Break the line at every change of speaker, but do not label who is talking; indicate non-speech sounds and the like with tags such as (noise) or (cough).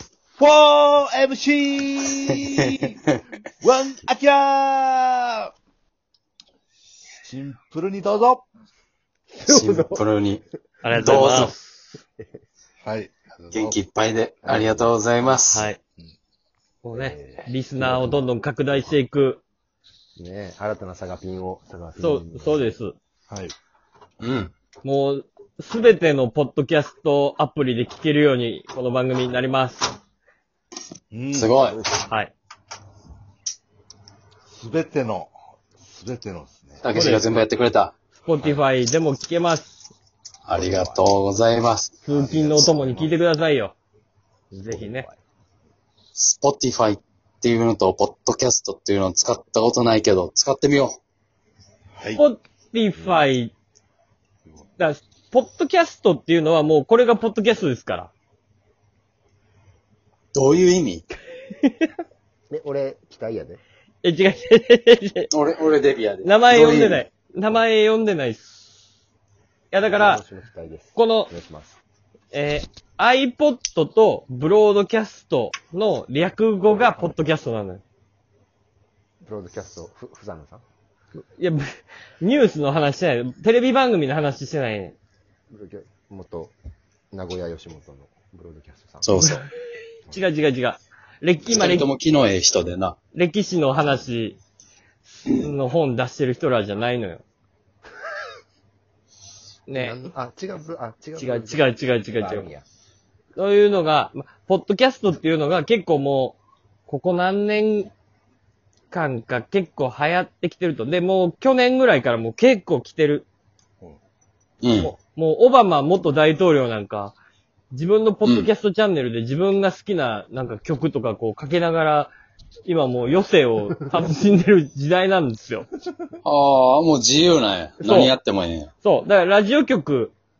(laughs)
4MC!1 アキラーシンプルにどうぞ
シンプルに。
ありがとう
ど
ご
う
ざいま
ぞ。
す。
はい。
元気いっぱいで、ありがとうございます。。
はいい。もうね、リスナーをどんどん拡大していく。
ねえ、新たなサガピンを、サガピン
そ
に
う、そうです。
はい。
うん。
もう、すべてのポッドキャストアプリで聞けるように、この番組になります。
うん
すごい。
はい。
すべての、すべてのですね。
たけしが全部やってくれた。
Spotify でも聞けます。
ありがとうございます。
通勤のお供に聞いてくださいよ。ぜひね。
Spotify っていうのと、Podcast っていうのを使ったことないけど、使ってみよ
はい。
Spotify、だからポッドキャストっていうのはもうこれがポッドキャストですか
う。
ら。
どういう意味
ね、俺、期待やで。
え、違う違 (laughs) う違う違う。
俺、俺デビアで
名前呼んでな。
ど
い。名前呼んでないっす。いや、だから、
私の期待です。
この
お、願いします。
えー iPod とブロードキャストの略語がポッドキャストなのよ。
ブロードキャスト、ふ、ふざのさん
いや、ぶ (laughs) ニュースの話してない。テレビ番組の話してないね。
ブロードキャ元、名古屋吉本のブロードキャストさん。
そうそう。
違う違う違う。歴、
今人と
今歴、
も気のええ人でな。
歴史の話の本出してる人らじゃないのよ。ね
なんあ、違うブロ、あ、違う。
違う違
う。
う違う違う
あ
違
る
う。
んや
そういうのが、まポッドキャストっていうのが結構もう、ここ何年間か結構流行ってきてると。で、もう去年ぐらいからもう結構来てる。
うん
も。うもうオバマ元大統領なんか、自分のポッドキャストチャンネルで自分が好きななんか曲とかこうかけながら、今もう余生を楽しんでる時代なんですよ。
ああ、もう自由なんや。
そう
何やってもええんや。
そう。だからラジオ局